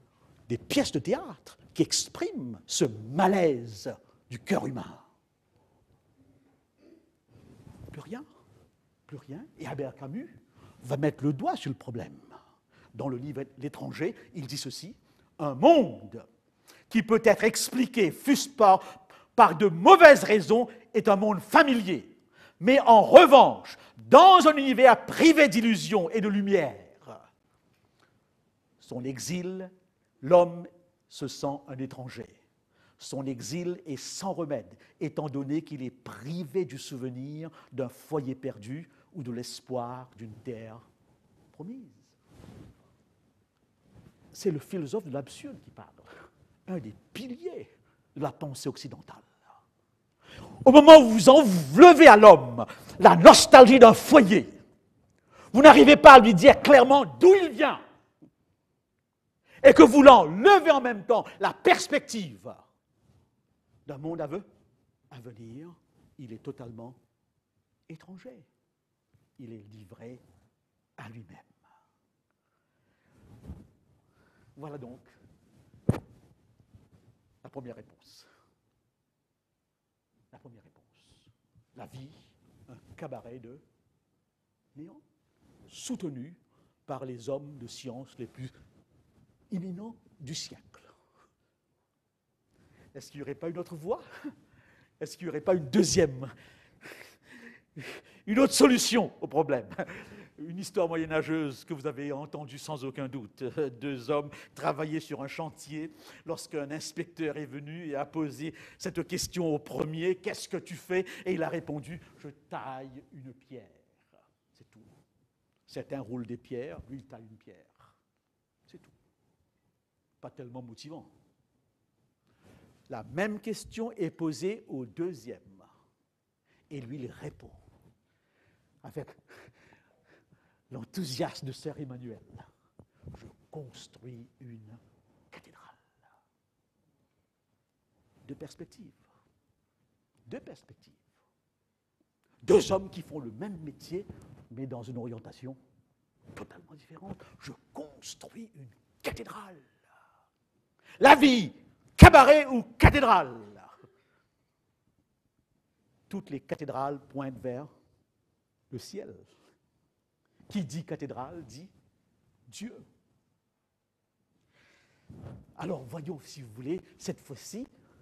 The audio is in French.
des pièces de théâtre qui expriment ce malaise du cœur humain. Plus rien, plus rien. Et Albert Camus va mettre le doigt sur le problème dans le livre L'étranger, il dit ceci, un monde qui peut être expliqué, fût-ce par, par de mauvaises raisons, est un monde familier. Mais en revanche, dans un univers privé d'illusions et de lumière, son exil, l'homme se sent un étranger. Son exil est sans remède, étant donné qu'il est privé du souvenir d'un foyer perdu ou de l'espoir d'une terre promise. C'est le philosophe de l'absurde qui parle, un des piliers de la pensée occidentale. Au moment où vous enlevez à l'homme la nostalgie d'un foyer, vous n'arrivez pas à lui dire clairement d'où il vient. Et que vous l'enlevez en même temps la perspective d'un monde à venir, il est totalement étranger. Il est livré à lui-même. Voilà donc la première réponse. La première réponse. La vie, un cabaret de néant, soutenu par les hommes de science les plus imminents du siècle. Est-ce qu'il n'y aurait pas une autre voie? Est-ce qu'il n'y aurait pas une deuxième Une autre solution au problème? Une histoire moyenâgeuse que vous avez entendue sans aucun doute. Deux hommes travaillaient sur un chantier lorsqu'un inspecteur est venu et a posé cette question au premier, qu'est-ce que tu fais Et il a répondu, je taille une pierre. C'est tout. Certains roulent des pierres, lui il taille une pierre. C'est tout. Pas tellement motivant. La même question est posée au deuxième. Et lui, il répond avec l'enthousiasme de Sœur Emmanuel. Je construis une cathédrale. Deux perspectives. Deux perspectives. Deux hommes qui font le même métier, mais dans une orientation totalement différente. Je construis une cathédrale. La vie, cabaret ou cathédrale? Toutes les cathédrales pointent vers le ciel. Qui dit cathédrale dit Dieu. Alors voyons, si vous voulez, cette fois-ci,